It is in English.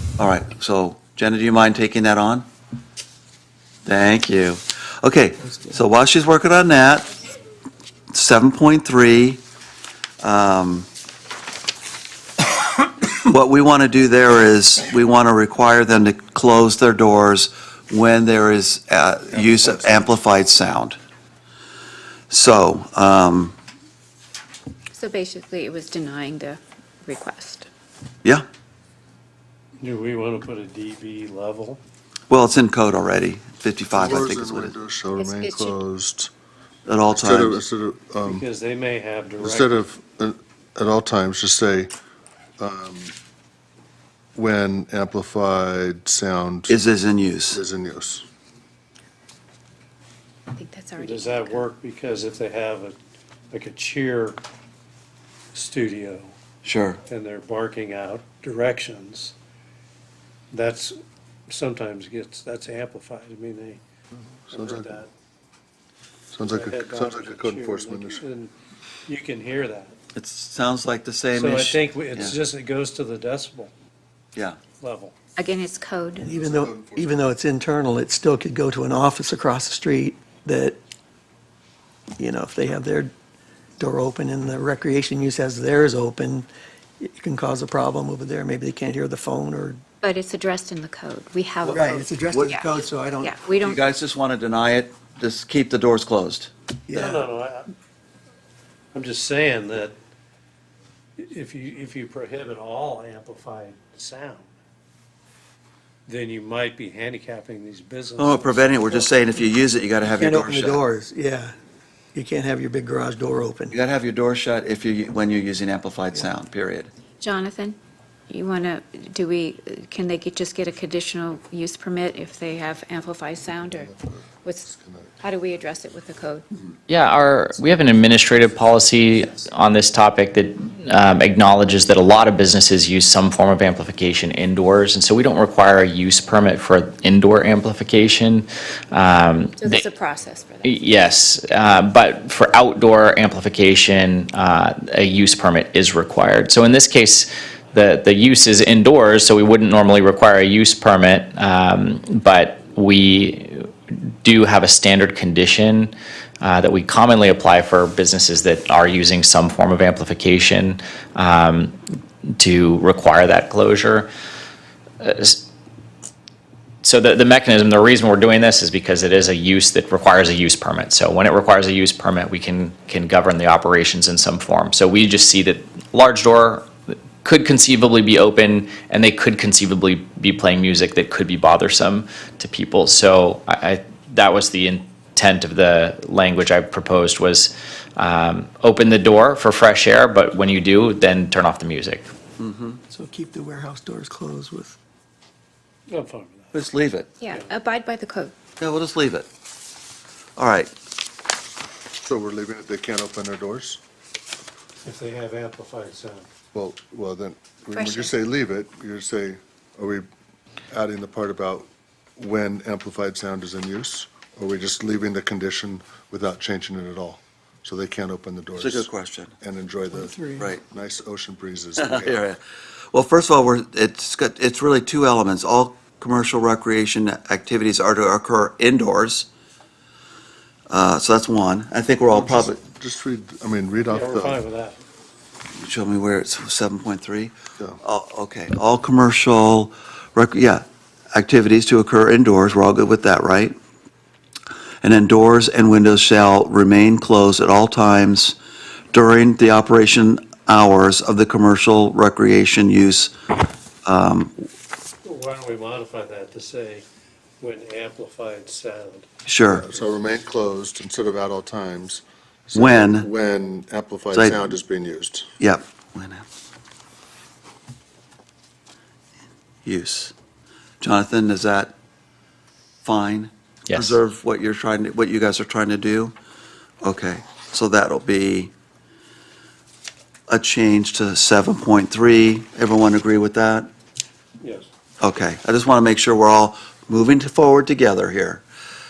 All right, so Jenna, do you mind taking that on? Thank you. Okay, so while she's working on that, 7.3, um, what we want to do there is, we want to require them to close their doors when there is uh, use of amplified sound. So, um, So basically, it was denying the request. Yeah, Do we want to put a dB level? well, it's in code already, 55, I Doors think is and what it, windows shall It's- remain it should- closed. at all Instead of, times. instead of, um, Because they may have instead direct, of, uh, at all times, just say, um, when amplified sound Is is in use. is in use. I think that's already. does that work? Because if they have a, like a cheer studio Sure. and they're barking out directions, that's, sometimes gets, that's amplified. I mean, they. I've Sounds heard like, that. sounds like, I've had a sounds like dogs a that code cheer, enforcement like, issue. and You can hear that. It sounds like the same So I issue. think we- it's yeah. just, it goes to the decibel. Yeah. Level. Again, it's code. Even though, even though it's internal, it still could go to an office across the street that, you know, if they have their door open and the recreation use has theirs open, it can cause a problem over there. Maybe they can't hear the phone or. But it's addressed in the code. We have. a Right, code. it's addressed in in the the Yeah. code, so I don't. Yeah, we You don't, guys just want to deny it, just keep the doors closed. No, no, no, I, I'm just saying that if you, if you prohibit all amplified sound, then you might be handicapping these businesses. Oh, preventing it, we're just saying if you use it, you got to have your Can't door open the shut. doors, yeah. You can't have your big garage door You open. got to have your door shut if you, when you're using amplified sound, period. Jonathan, you want to, do we, can they get- just get a conditional use permit if they have amplified sound or what's, how do we address it with the code? Yeah, our, we have an administrative policy on this topic that um, acknowledges that a lot of businesses use some form of amplification indoors, and so we don't require a use permit for indoor amplification. Um, So there's they- a process for that. Yes, uh, but for outdoor amplification, uh, a use permit is required. So in this case, the, the use is indoors, so we wouldn't normally require a use permit, um, but we do have a standard condition uh, that we commonly apply for businesses that are using some form of amplification um, to require that closure. So the, the mechanism, the reason we're doing this is because it is a use that requires a use permit. So when it requires a use permit, we can, can govern the operations in some form. So we just see that large door could conceivably be open and they could conceivably be playing music that could be bothersome to people. So I, I, that was the intent of the language I proposed was, um, open the door for fresh air, but when you do, then turn off the music. So keep the warehouse doors closed with. I'm fine with that. Just leave it. Yeah, abide by the code. Yeah, we'll just leave it. All right, So we're leaving it, they can't open their doors? If they have amplified sound. Well, well, then, when Fresh you air. say leave it, you say, are we adding the part about when amplified sound is in use? Or are we just leaving the condition without changing it at all? So they can't open the it's a good doors question, and enjoy Twenty-three. the right. nice ocean breezes. we Yeah, get. yeah. Well, first of all, we're, it's got, it's really two elements. All commercial recreation activities are to occur indoors. Uh, so that's one. I think we're all probably, Just read, I mean, read off Yeah, we're fine the, with that. show me where it's seven point three? Yeah. Oh, okay. All commercial rec, yeah, activities to occur indoors. We're all good with that, right? And then doors and windows shall remain closed at all times during the operation hours of the commercial recreation use. Um, Why don't we modify that to say when amplified sound? sure. so remain closed instead of at all times. So When? When amplified So I- sound is being used. Yep. When uh, am- Use. Jonathan, is that fine? Yes. Preserve what you're trying to, what you guys are trying to do? Okay, so that'll be a change to 7.3. Everyone agree with that? Yes. Okay, I just want to make sure we're all moving to- forward together here.